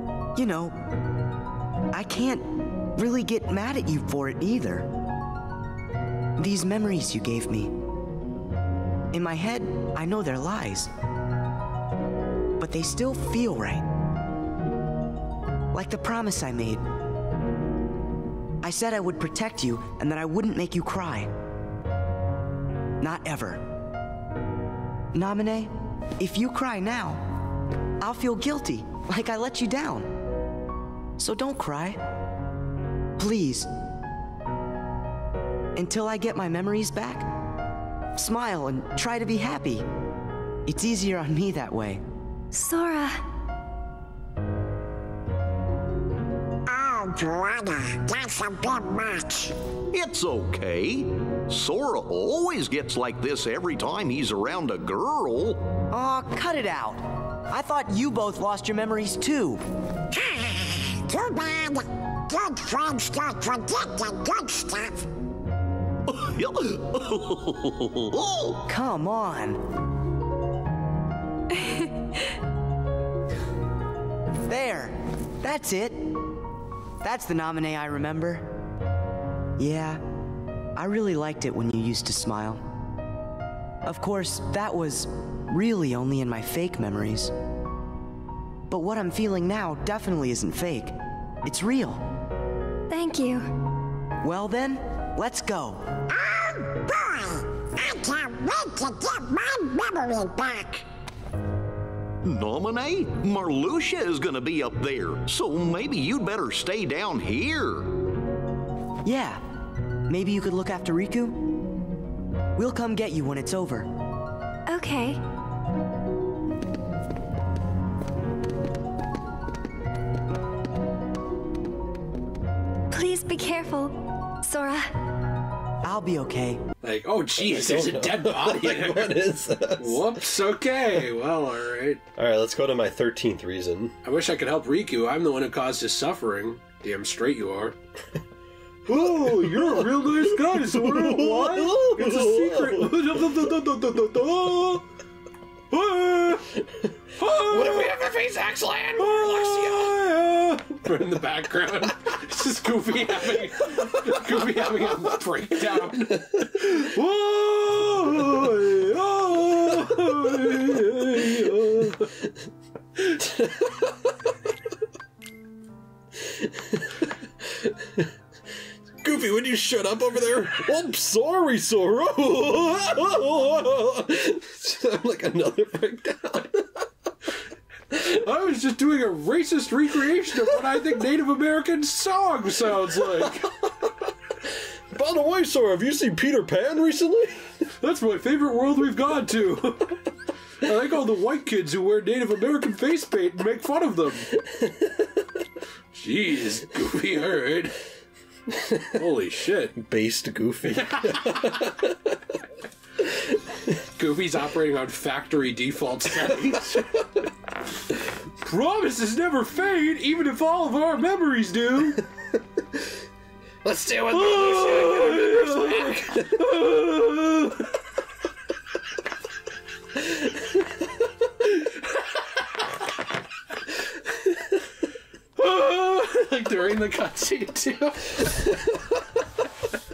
you know, I can't really get mad at you for it either. These memories you gave me. In my head, I know they're lies. But they still feel right. Like the promise I made. I said I would protect you and that I wouldn't make you cry. Not ever. Namine, if you cry now, I'll feel guilty, like I let you down. So don't cry. Please. Until I get my memories back, smile and try to be happy. It's easier on me that way. Sora. Oh, brother, that's a bit much. It's okay. Sora always gets like this every time he's around a girl. Aw, cut it out. I thought you both lost your memories too. Too bad. Good friends don't forget the good stuff. Come on. there. That's it. That's the Namine I remember. Yeah, I really liked it when you used to smile. Of course, that was really only in my fake memories. But what I'm feeling now definitely isn't fake. It's real. Thank you. Well then, let's go. Oh, boy! I can't wait to get my memory back. Namine? Marluxia is gonna be up there, so maybe you'd better stay down here. Yeah, maybe you could look after Riku? We'll come get you when it's over. Okay. Careful, Sora. I'll be okay. Like, oh jeez, there's a dead body. Like, what is this? Whoops. Okay. Well, all right. All right, let's go to my 13th reason. I wish I could help Riku. I'm the one who caused his suffering. Damn straight you are. Oh, you're a real nice guy, Sora. What? It's a secret. what if we have our face Axelan or Alexia? in the background. It's just Goofy having Goofy having a breakdown. Goofy, would you shut up over there? I'm sorry, Sora. Like another breakdown. I was just doing a racist recreation of what I think Native American song sounds like. By the way, Sora, have you seen Peter Pan recently? That's my favorite world we've gone to. I like all the white kids who wear Native American face paint and make fun of them. Jeez, Goofy, alright. Holy shit. Based Goofy. Goofy's operating on factory default settings. Promises never fade, even if all of our memories do. Let's do it. Marluxia. Get our memories back. like during the cutscene too.